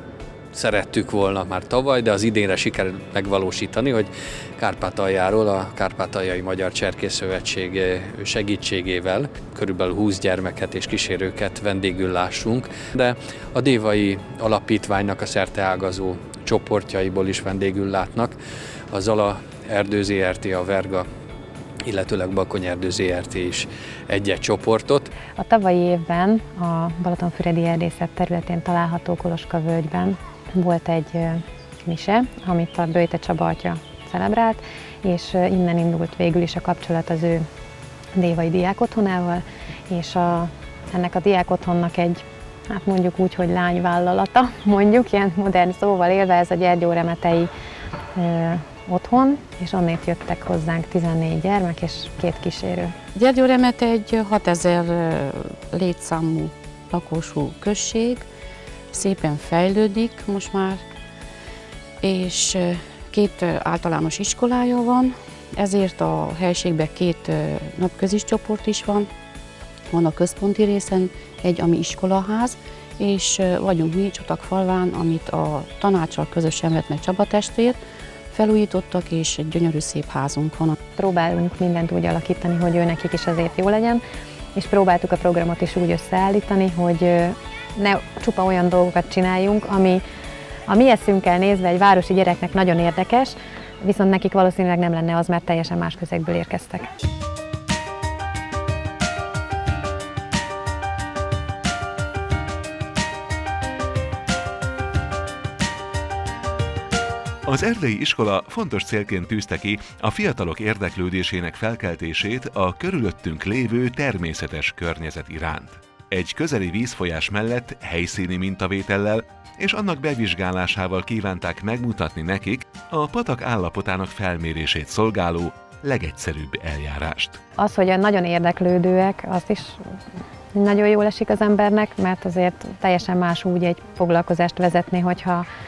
szerettük volna már tavaly, de az idénre sikerült megvalósítani, hogy Kárpátaljáról a Kárpátaljai Magyar Cserkészszövetség segítségével körülbelül 20 gyermeket és kísérőket vendégül lássunk, de a Dévai Alapítványnak a szerteágazó csoportjaiból is vendégül látnak. A Zala Erdő a Verga illetőleg Bakony Erdő ZRT is egy-egy csoportot. A tavalyi évben a Balatonfüredi erdészet területén található Koloska völgyben volt egy mise, amit a Böjte Csaba atya celebrált, és innen indult végül is a kapcsolat az ő Dévai Diák otthonával, és a, ennek a diák otthonnak egy, hát mondjuk úgy, hogy lányvállalata, mondjuk, ilyen modern szóval élve, ez a Gyergyó Remetei ö, otthon, és onnét jöttek hozzánk 14 gyermek és két kísérő. Gyergyó Remete egy 6000 létszámú lakosú község, szépen fejlődik most már, és két általános iskolája van, ezért a helységben két napközis csoport is van. Van a központi részen egy, ami iskolaház, és vagyunk mi Csatakfalván, amit a tanácsal közösen vett meg Csaba testvér, felújítottak, és egy gyönyörű szép házunk van. Próbálunk mindent úgy alakítani, hogy ő nekik is azért jó legyen, és próbáltuk a programot is úgy összeállítani, hogy ne csupa olyan dolgokat csináljunk, ami a mi eszünkkel nézve egy városi gyereknek nagyon érdekes, viszont nekik valószínűleg nem lenne az, mert teljesen más közegből érkeztek. Az erdei iskola fontos célként tűzte ki a fiatalok érdeklődésének felkeltését a körülöttünk lévő természetes környezet iránt. Egy közeli vízfolyás mellett helyszíni mintavétellel és annak bevizsgálásával kívánták megmutatni nekik a patak állapotának felmérését szolgáló legegyszerűbb eljárást. Az, hogy nagyon érdeklődőek, azt is nagyon jól esik az embernek, mert azért teljesen más úgy egy foglalkozást vezetni, hogyha